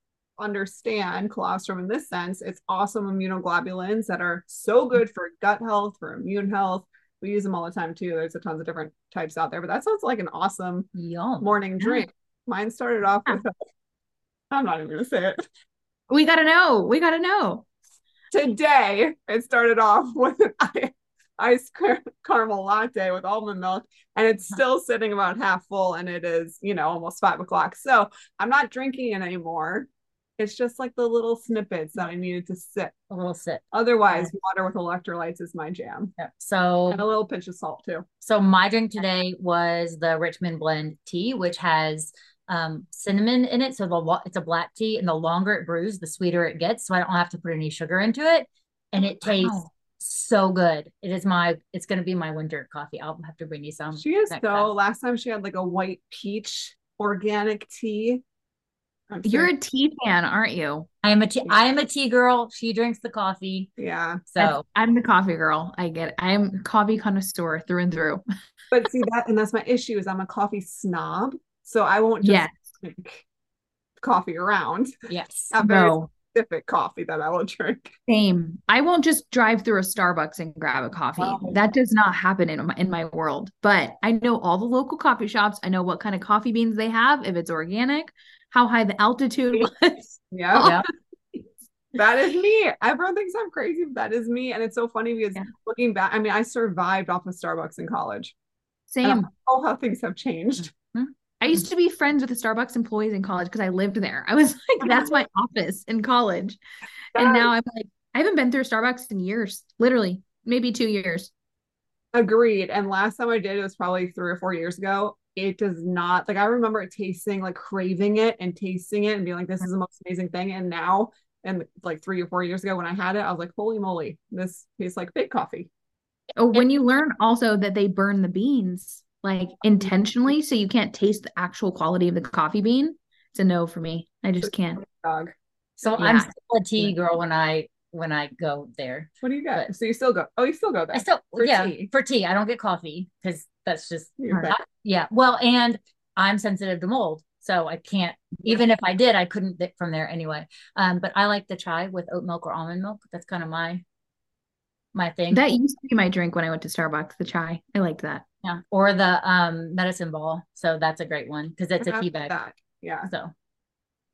Understand colostrum in this sense, it's awesome immunoglobulins that are so good for gut health, for immune health. We use them all the time too. There's a tons of different types out there, but that sounds like an awesome Yum. morning drink. Mine started off with a, I'm not even gonna say it. we gotta know we gotta know Today it started off with an i- ice car- caramel latte with almond milk, and it's still sitting about half full, and it is, you know, almost five o'clock. So I'm not drinking it anymore. It's just like the little snippets that I needed to sit. A little sip. Otherwise, water with electrolytes is my jam. Yep. So And a little pinch of salt too. So my drink today was the Richmond Blend tea, which has um, cinnamon in it. So the lo- it's a black tea, and the longer it brews, the sweeter it gets. So I don't have to put any sugar into it, and it tastes Wow. so good. It is my. It's going to be my winter coffee. I'll have to bring you some. She is so time. last time she had like a white peach organic tea. I'm you're serious. a tea fan aren't you I am a tea. I am a tea girl. She drinks the coffee. yeah. So i'm the coffee girl i get it i'm a coffee connoisseur through and through But see that and that's my issue is I'm a coffee snob. So I won't just yes drink coffee around. yes, A very no specific coffee that I will drink. Same. I won't just drive through a Starbucks and grab a coffee. Oh. That does not happen in my in my world. But I know all the local coffee shops. I know what kind of coffee beans they have, if it's organic, how high the altitude was. Yeah. Yeah. That is me. Everyone thinks I'm crazy, but that is me. And it's so funny because Yeah. looking back, I mean, I survived off of Starbucks in college. Same. Oh, how things have changed. Mm-hmm. I used to be friends with the Starbucks employees in college because I lived there. I was like, that's my office in college. And now I'm like, I haven't been through Starbucks in years, literally, maybe two years. Agreed. And last time I did it was probably three or four years ago. It does not like I remember it tasting like craving it and tasting it and being like, this is the most amazing thing. And now, and like three or four years ago when I had it, I was like, holy moly, this tastes like fake coffee. Oh, when you learn also that they burn the beans like mm-hmm. intentionally, so you can't taste the actual quality of the coffee bean, it's a no for me. I just can't. Dog. So Yeah. I'm still a tea girl when I when I go there. What do you got? So you still go? Oh, you still go there? I still For yeah tea. for tea. I don't get coffee because that's just You're Right. back. yeah. Well, and I'm sensitive to mold, so I can't. Even if I did, I couldn't get from there anyway. Um, but I like the chai with oat milk or almond milk. That's kind of my my thing. That used to be my drink when I went to Starbucks, the chai. I liked that. yeah, or the um medicine ball. So that's a great one because it's a Have tea bag. that. Yeah. So